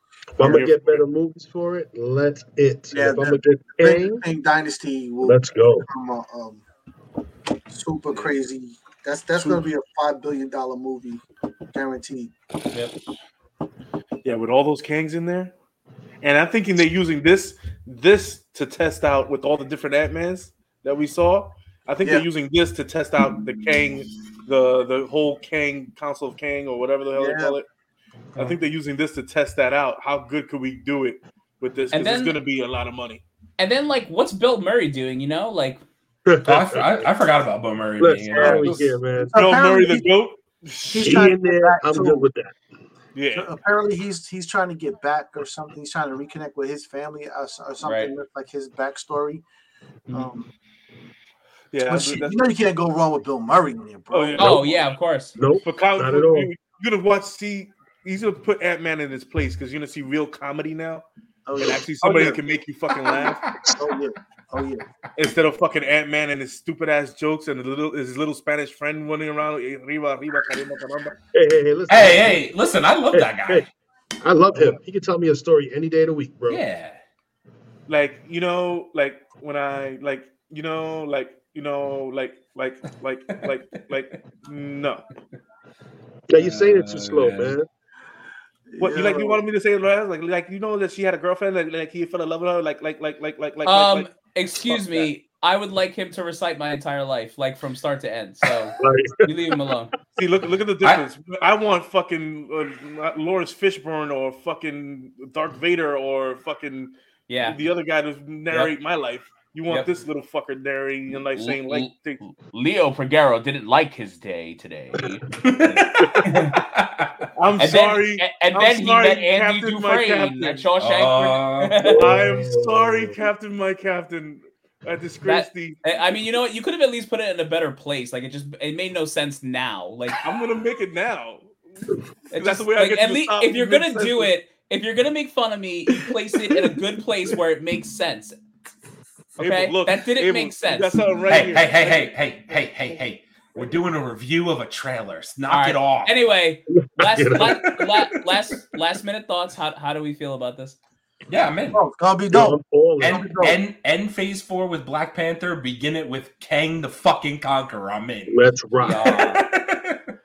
If I'm Yeah. gonna get better movies for it. Let it. if Yeah, I'm gonna that- get King, Kang, King Dynasty will let's go. become a, um, super crazy. That's that's gonna be a five billion dollar movie, guaranteed. Yeah, with all those Kangs in there. And I'm thinking they're using this this to test out with all the different Ant-Mans that we saw. I think Yeah. they're using this to test out the Kang, the the whole Kang Council of Kang or whatever the hell Yeah. they call it. I think they're using this to test that out. How good could we do it with this? And Because it's then- gonna be a lot of money. And then like, what's Bill Murray doing? You know, like Oh, I, f- I- I forgot about Bill Murray. Let's being in out it. here, man. Bill Murray the Apparently- goat. He's She trying to in get there. back I'm to good with that. Yeah. So apparently he's he's trying to get back or something. He's trying to reconnect with his family or, s- or something Right. with like his backstory. Um, Mm-hmm. Yeah. but that's- shit, that's- you know you can't go wrong with Bill Murray in there, bro. Oh, yeah. Oh yeah, of course. Nope. But Colin, Not at all. You're gonna watch. See, he's gonna put Ant Man in his place because you're gonna see real comedy now, Oh and yeah. actually somebody yeah. that can make you fucking laugh Oh yeah. Oh yeah. instead of fucking Ant Man and his stupid ass jokes and the little his little Spanish friend running around. eh, Arriba, arriba, caramba, caramba. Hey, hey, hey, listen. Hey, hey, listen, I love Hey, that guy. hey, I love him. He can tell me a story any day of the week, bro. Yeah. Like you know, like when I like you know, like you know, like like like like like no. Yeah, you're saying it too slow, Uh, man. What you like? You Yo. wanted me to say it last? Like like you know that she had a girlfriend. Like like he fell in love with her. Like like like like like like. Um, like, excuse fuck me. I would like him to recite my entire life, like from start to end. So Like, you leave him alone. See, look, look at the difference. I, want fucking uh, Lawrence Fishburne or fucking Dark Vader or fucking Yeah. the other guy to narrate my life. You want Yep. Mm-hmm. this little fucker narrating your life, saying like, thing. Leo Pregero didn't like his day today. "I'm Mm-hmm. And sorry, then, and I'm then he sorry, met Andy Captain, my Dufresne captain. at Shawshank. Uh, I'm sorre sorry, Captain, my captain. I disgraced thee. I I mean, you know what? You could have at least put it in a better place. Like it just it made no sense now. Like I'm gonna make it now." it That's just, the way I like, get at to least stop if you you're gonna do mid-sentence. it, if you're gonna make fun of me, you place it in a good place where it makes sense. Abel, Okay, that didn't Abel, make sense. That's all right. hey, here. hey, hey, hey, hey, hey, hey, hey. We're doing a review of a trailer. Knock All right. it off. Anyway, last You know? la, la- last last minute thoughts. How how do we feel about this? yeah, man. Oh, it's gonna be Yo, dope. I'm all in. End, end, end phase four with Black Panther. Begin it with Kang the fucking Conqueror. I'm in. Let's rock.